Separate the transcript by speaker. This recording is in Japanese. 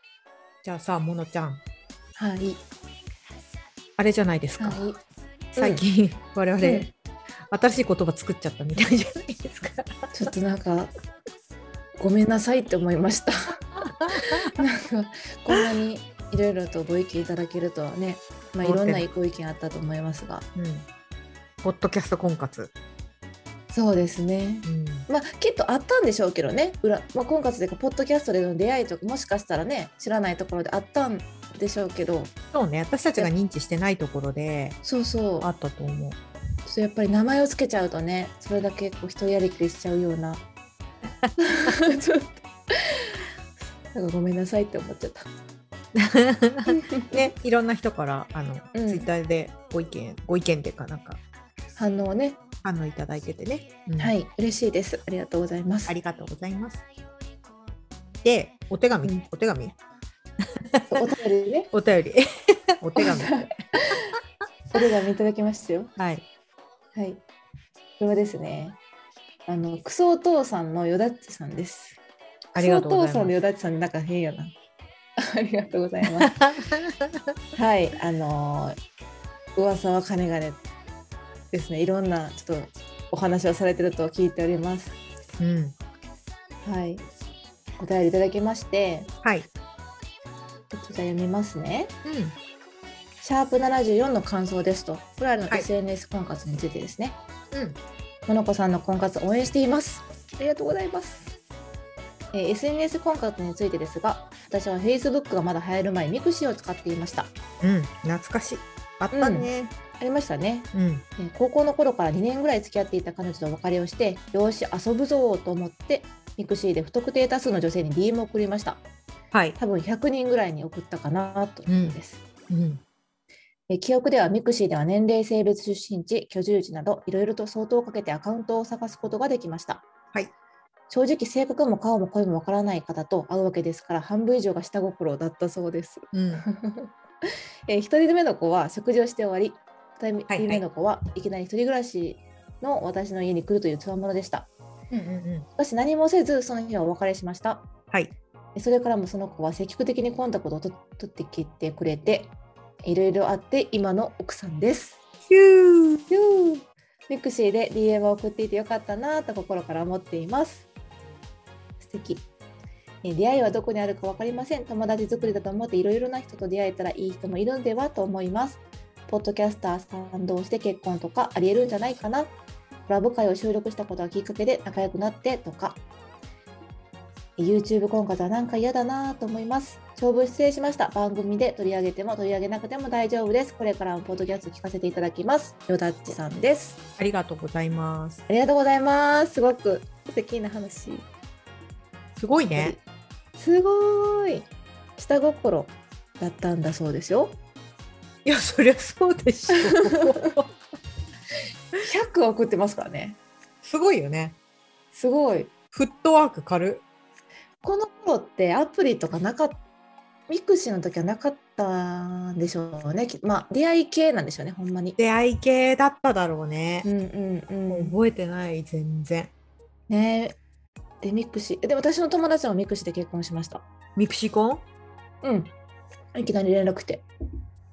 Speaker 1: じゃあさ、モノちゃん、
Speaker 2: はい。
Speaker 1: あれじゃないですか。
Speaker 2: はい。
Speaker 1: 最近、 我々、
Speaker 2: うん
Speaker 1: 新しい言葉作っちゃったみたいじゃないですか。
Speaker 2: ちょっとなんか。ごめんなさいって思いま した。なんか。こんなに。いろいろとご意見いただけるとはね。まあ、いろんなご意見あったと思いますが。
Speaker 1: うん。ポッドキャスト婚活。
Speaker 2: そうですね。
Speaker 1: うん。
Speaker 2: まあ、きっとあったんでしょうけどね。裏、まあ、婚活というか、ポッドキャストでの出会いとか、もしかしたらね、知らないところであったんでしょうけど。
Speaker 1: そうね、私たちが認知してないところで、
Speaker 2: そうそう。
Speaker 1: あったと 思う。
Speaker 2: ちょっとやっぱり名前をつけちゃうとねそれだけこう一人歩きでしちゃうよう なちょっとなんかごめんなさいって思っちゃ った
Speaker 1: ね、いろんな人から、あの、
Speaker 2: うん
Speaker 1: ツイッターでご意見、ご意見っていうか、なんか、
Speaker 2: 反応ね
Speaker 1: 反応いただいててね。うん
Speaker 2: はい嬉しいですありがとうございます
Speaker 1: ありがとうございます。で、お手紙、
Speaker 2: うん
Speaker 1: お手紙、
Speaker 2: お便 りね
Speaker 1: お便り、お手紙。
Speaker 2: お手紙いただきましたよ
Speaker 1: はい。
Speaker 2: はいこれはですねあのクソお父さんのよだっちさんです
Speaker 1: ありがとうご
Speaker 2: クソお父さ
Speaker 1: ざ
Speaker 2: んの
Speaker 1: い
Speaker 2: よだっちさんなんか変やなありがとうございます
Speaker 1: ます。
Speaker 2: はい、あのー噂は金がねですね。いろんなちょっとお話をされてると聞いております。
Speaker 1: うん。
Speaker 2: はい、お便りいただきまして、
Speaker 1: はい。
Speaker 2: ちょっとじゃあ読みますね。
Speaker 1: うん。
Speaker 2: シャープ74の感想ですと、プライの
Speaker 1: はい
Speaker 2: SNS 婚活についてですね。
Speaker 1: うん、
Speaker 2: モノコさんの婚活応援しています。ありがとうございます。えー SNS 婚活についてですが、私は Facebook がまだ流行る前、ミクシーを使っていました。
Speaker 1: うん、懐かしい。あったね。
Speaker 2: ありましたね。
Speaker 1: うん、
Speaker 2: えー高校の頃から2年ぐらい付き合っていた彼女とお別れをしてよーし遊ぶぞーと思ってミクシーで不特定多数の女性に DM を送りました
Speaker 1: はい。
Speaker 2: 多分100人ぐらいに送ったかなと思うんです、
Speaker 1: うん、
Speaker 2: えー記憶ではミクシーでは年齢性別出身地居住地などいろいろと相当をかけてアカウントを探すことができました
Speaker 1: はい
Speaker 2: 正直性格も顔も声もわからない方と会うわけですから半分以上が下心だったそうです
Speaker 1: うん、
Speaker 2: えー、1人目の子は食事をして終わり2
Speaker 1: はい
Speaker 2: 人目の子はいきなり一人暮らしの私の家に来るというつわものでした
Speaker 1: うん、うん、
Speaker 2: しかし何もせずその日はお別れしました
Speaker 1: はい。
Speaker 2: えそれからもその子は積極的にコンタクトをと取ってきてくれていろいろあって今の奥さんです
Speaker 1: ヒュー。
Speaker 2: ひゅーミクシーで DM を送っていてよかったなぁと心から思っています素敵え出会いはどこにあるか分かりません友達作りだと思っていろいろな人と出会えたらいい人もいるんではと思いますポッドキャスターさん同士で結婚とかありえるんじゃないかなコラボ会を収録したことがきっかけで仲良くなってとかえ YouTube 婚活はなんか嫌だなぁと思います長文失礼しました番組で取り上げても取り上げなくても大丈夫ですこれからもポッドキャスト聞かせていただきますよだっちさんです
Speaker 1: ありがとうございます。
Speaker 2: ありがとうございますすごく素敵な話
Speaker 1: すごいね。
Speaker 2: すごーい下心だったんだそうですよ
Speaker 1: いや、そりゃそうでし ょ。
Speaker 2: 100送ってますからね
Speaker 1: すごいよね。
Speaker 2: すごい
Speaker 1: フットワーク軽
Speaker 2: この頃ってアプリとかなかっミクシーの時はなかったんでしょうねきまあ出会い系なんでしょうねほんまに
Speaker 1: い。出会い系だっただろうね
Speaker 2: う。んうん
Speaker 1: も
Speaker 2: う
Speaker 1: うん覚えてない、全然。
Speaker 2: ねでミクシーで私の友達もミクシーで結婚しました
Speaker 1: ミクシコン。
Speaker 2: うんいきなり連絡来て